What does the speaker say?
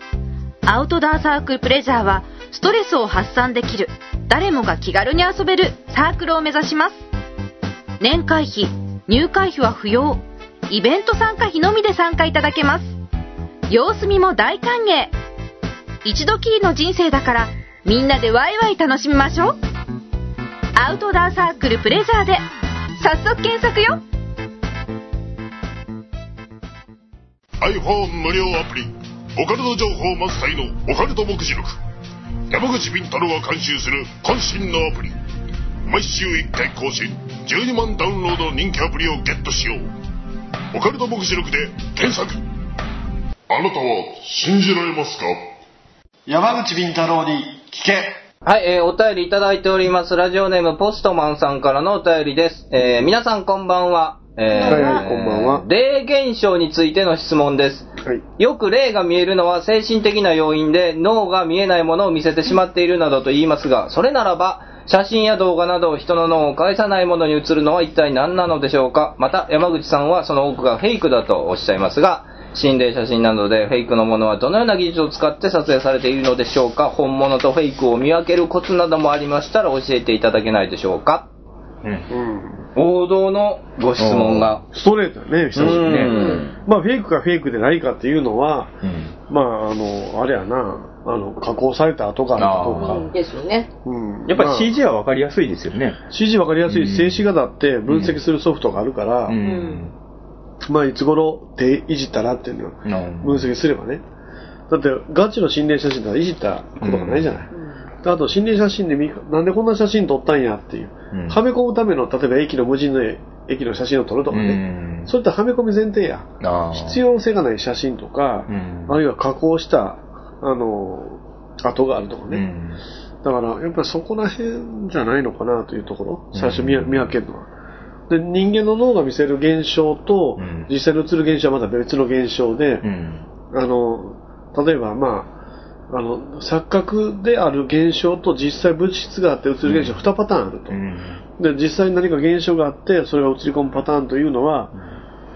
アウトドアサークルプレジャーはストレスを発散できる誰もが気軽に遊べるサークルを目指します年会費入会費は不要イベント参加費のみで参加いただけます様子見も大歓迎一度きりの人生だからみんなでワイワイ楽しみましょうアウトドアサークルプレジャーで早速検索よ iPhone 無料アプリオカルト情報満載のオカルト目次録山口敏太郎が監修する渾身のアプリ毎週1回更新12万ダウンロードの人気アプリをゲットしようオカルト目次録で検索あなたは信じられますか山口敏太郎に聞けはい、えー、お便りいただいております。ラジオネームポストマンさんからのお便りです。えー、皆さんこんばんは。えー、はいはいこんばんは霊現象についての質問です。はいよく霊が見えるのは精神的な要因で脳が見えないものを見せてしまっているなどと言いますが、それならば、写真や動画など人の脳を介さないものに映るのは一体何なのでしょうかまた、山口さんはその多くがフェイクだとおっしゃいますが、心霊写真などでフェイクのものはどのような技術を使って撮影されているのでしょうか本物とフェイクを見分けるコツなどもありましたら教えていただけないでしょうかうん王道のご質問が。ストレートだね久しぶりうねんまあフェイクかフェイクでないかっていうのはうん。まああのあれやなあの加工された跡があるかどうかですよねうんやっまぱあ CG はわかりやすいですよね。 CG 分かりやすうんい静止画だって分析するソフトがあるから、うん。まあいつ頃手いじったらっていうのをうん分析すればねだってガチの心霊写真だらいじったことがないじゃない、であと心霊写真で見なんでこんな写真撮ったんやっていう、うんはめ込むための例えば駅の無人の駅の写真を撮るとかね、うんそういったはめ込み前提やあー必要性がない写真とか、うんあるいは加工したあの跡があるとかね、うんだから、やっぱりそこら辺じゃないのかなというところ、最初見,、見分けるのは。で、人間の脳が見せる現象と、うん実際に映る現象はまた別の現象でう、んあの、例えば、まあ、あの、錯覚である現象と実際物質があって映る現象2パターンあると。うんで実際に何か現象があってそれが映り込むパターンというのは、